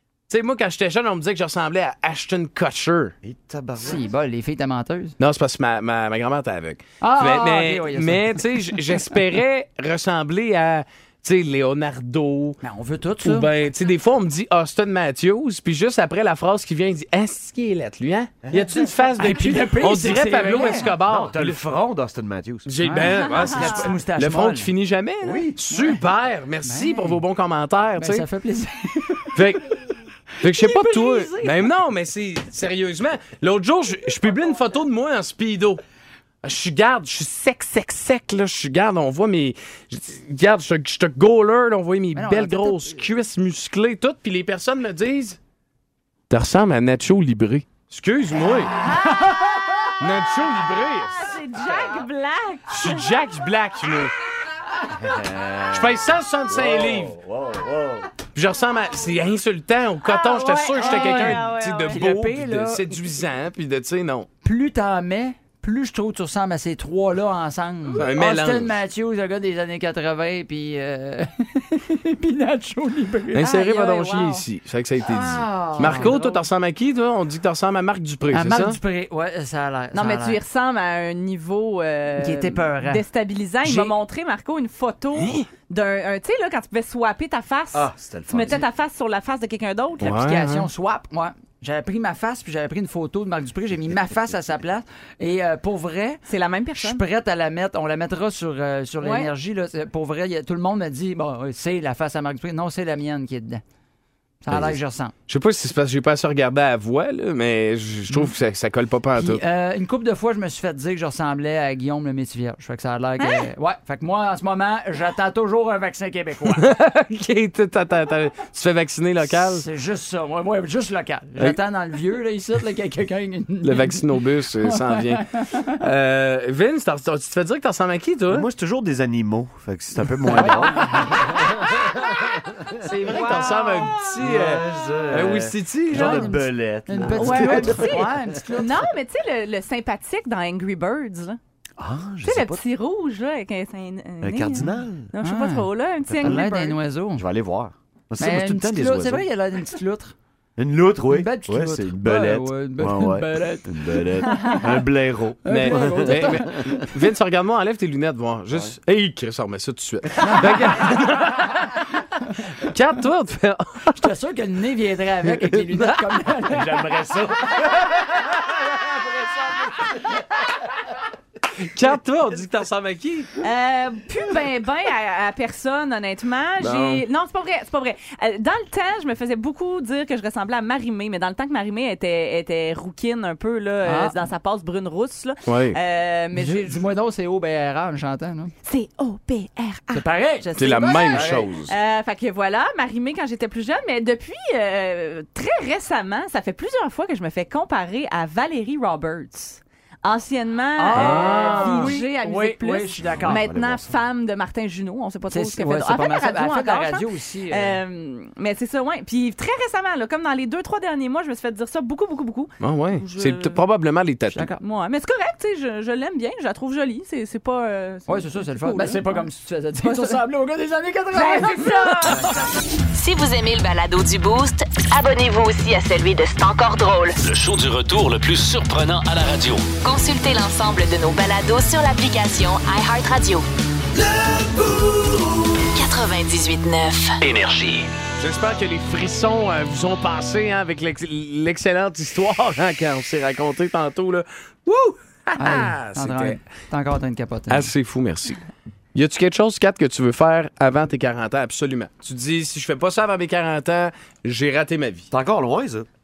Tu sais, moi, quand j'étais jeune, on me disait que je ressemblais à Ashton Kutcher. Et tabarouette. Si, bol, les filles étaient menteuses. Non, c'est parce que ma, ma, ma grand-mère était aveugle. Ah, mais, ah, mais, ok, ouais, y a ça. mais, tu sais, j- j'espérais ressembler à, tu sais, Leonardo. Mais on veut tout ça. Ou ben, tu sais, des fois, on me dit Austin Matthews, puis juste après la phrase qui vient, il dit Est-ce qu'il est lettre, lui, hein Y a-tu une face de Ah, puis cul le pire, On c'est dirait que c'est Pablo vrai. Non, Escobar. t'as le front d'Austin Matthews. J'ai ben, ouais, c'est La super. petite moustache le front molle. qui finit jamais. là. Super, merci Ben. pour vos bons commentaires. Ben, tu sais. ça fait plaisir. Fait que, fait que je sais pas toi. Ben non, mais c'est sérieusement. L'autre jour, je, je publie une photo de moi en speedo. Ah, Je suis garde, je suis sec, sec, sec, là. Je suis garde, on voit mes. je- Garde, je je suis un goaler, là, on voit mes Mais Ben non, belles t'as tout- grosses cuisses musclées, toutes. Puis les personnes me disent Tu ressembles à Nacho Libré. Excuse-moi. Ah! Nacho Libré. C'est Ah. Jack Black! Je suis Jack Black, moi. Je paye 165 livres. Wow, wow. Puis je ressemble à. C'est insultant au coton. Ah J'étais ouais, sûr que ah j'étais ouais, quelqu'un ah ouais, tu sais, ah de ouais. Puis le beau, pire, puis de là- séduisant, puis de, tu sais, non. Plus t'en mets, plus je trouve que tu ressembles à ces trois-là ensemble. C'est un Austin mélange. Matthews, le gars des années 80, puis. euh, puis Nacho Ben, Libre. Insérez Aïe, pas aïe, ton chien wow. ici. C'est vrai que ça a été Ah. dit. Marco, toi, t'en ressembles à qui, toi? On dit que t'en ressembles à Marc Dupré, À c'est ça? Ah, Marc Dupré. Ouais, ça a l'air. Non, ça a mais tu y l'air. ressembles à un niveau euh, Qui était peurant. déstabilisant. Il J'ai- m'a montré, Marco, une photo d'un. un- Tu sais, là, quand tu pouvais swapper ta face, Hein? Ah, c'était le tu fun. mettais ta face sur la face de quelqu'un d'autre. là. L'application Swap, moi. J'avais pris ma face, puis j'avais pris une photo de Marc Dupré. J'ai mis ma face à sa place. Et euh, pour vrai, C'est la même Je suis personne. prête à la mettre. On la mettra sur, euh, sur Ouais. l'énergie. là. C'est- Pour vrai, il y a- tout le monde me dit bon, euh, c'est la face à Marc Dupré. Non, c'est la mienne qui est dedans. Ça a l'air que je ressens. Je sais pas si c'est parce que j'ai pas assez regardé à la voix, là, mais je je trouve que ça, ça colle pas pas en Puis, tout. euh, une couple de fois, je me suis fait dire que je ressemblais à Guillaume le Métis Vierge. Fait que ça a l'air Hein? que. Ouais. Fait que moi, en ce moment, j'attends toujours un vaccin québécois. euh, Ok, t'as- t'as- t'as- t'as- tu te fais vacciner local? c'est juste ça. Moi, moi, juste local. J'attends dans le vieux, là, ici, là, qu'il y a quelqu'un. Le vaccinobus euh, s'en vient. Euh, Vince, t'en- t'en- tu te fais dire que t'en ressembles à qui, toi? Moi, c'est toujours des animaux. Fait que c'est un peu moins drôle. c'est vrai que t'en ressembles à un petit. euh, un Ouistiti, genre? Genre de belette. Une là. petite Ouais, clope. un petit. Ouais, une petite clope. Non, mais tu sais, le, le sympathique dans Angry Birds, là. Ah, je Tu sais, sais le pas. petit rouge, là, avec un. un- un Un nez, hein. cardinal. Non, je sais pas Ah. trop, là. Un petit Ça a Angry l'air d'un Bird. oiseau. Je vais aller voir. Moi, C'est ça, Mais Ben, moi, c'est tout une le temps petite des clope. oiseaux. C'est vrai, il y a l'air d'une petite loutre. Une loutre, oui. Une belle petite Ouais, loutre. c'est une belette. Ouais, ouais, une une belle- une belette. belette. Une belette. un blaireau. Mais, mais, mais- Vince, regarde-moi, enlève tes lunettes, voir. Juste, hey, Chris, on remet ça tout de suite. Fait que- Quatre, toi, tu fais. J'étais sûr que le nez viendrait avec, avec les lunettes comme J'aimerais ça. Quatre, toi, on dit que t'en ressembles à qui? Euh, plus ben ben à, à personne, honnêtement. J'ai... Non, c'est pas vrai, c'est pas vrai. Euh, dans le temps, je me faisais beaucoup dire que je ressemblais à Marimé, mais dans le temps que Marimé était, était rouquine un peu, là, euh, Ah. dans sa passe brune-rousse, là. Oui. Euh, mais j'ai... Dis-moi donc, c'est OBRA en chantant, là. C'est O-P-R-A. C'est pareil! Je C'est sais la pas. même chose. Euh, fait que voilà, Marimé quand j'étais plus jeune, mais depuis euh, très récemment, ça fait plusieurs fois que je me fais comparer à Valérie Roberts. Anciennement Ah, euh, oui, VJ à Musique oui, Plus. oui, je suis d'accord. On va aller Maintenant voir ça. femme de Martin Junot, on sait pas trop ce c'est qu'elle ouais, fait. c'est Elle pas fait mal ça. la radio Elle fait de la encore, je pense. radio aussi. euh. Euh, mais c'est ça, ouais. Puis très récemment, là, comme dans les deux, trois derniers mois, je me suis fait dire ça beaucoup, beaucoup, beaucoup. Ah ouais. Je- C'est t- probablement les Je tatous. suis D'accord. Ouais, mais c'est correct, tu sais, je, je l'aime bien, je la trouve jolie. C'est, c'est pas. euh, Ouais, c'est ça, c'est le fun. cool, Ben, là. c'est pas comme si tu faisais dire que tu ressemblais au gars des années 80. Ben, c'est ça! Si vous aimez le balado du Boost, abonnez-vous aussi à celui de C'est encore drôle. Le show du retour le plus surprenant à la radio. Consultez l'ensemble de nos balados sur l'application iHeartRadio. 98.9. Énergie. J'espère que les frissons euh, vous ont passé hein, avec l'ex- l'excellente histoire hein, qu'on s'est racontée tantôt. Là. Wouh! Ah, ah, Hey, t'es en train- C'était Ah, T'es encore en train de capoter. assez fou, merci. Y a-tu quelque chose, Kat, que tu veux faire avant tes 40 ans? Absolument. Tu te dis, si je fais pas ça avant mes 40 ans, j'ai raté ma vie. C'est encore loin, ça.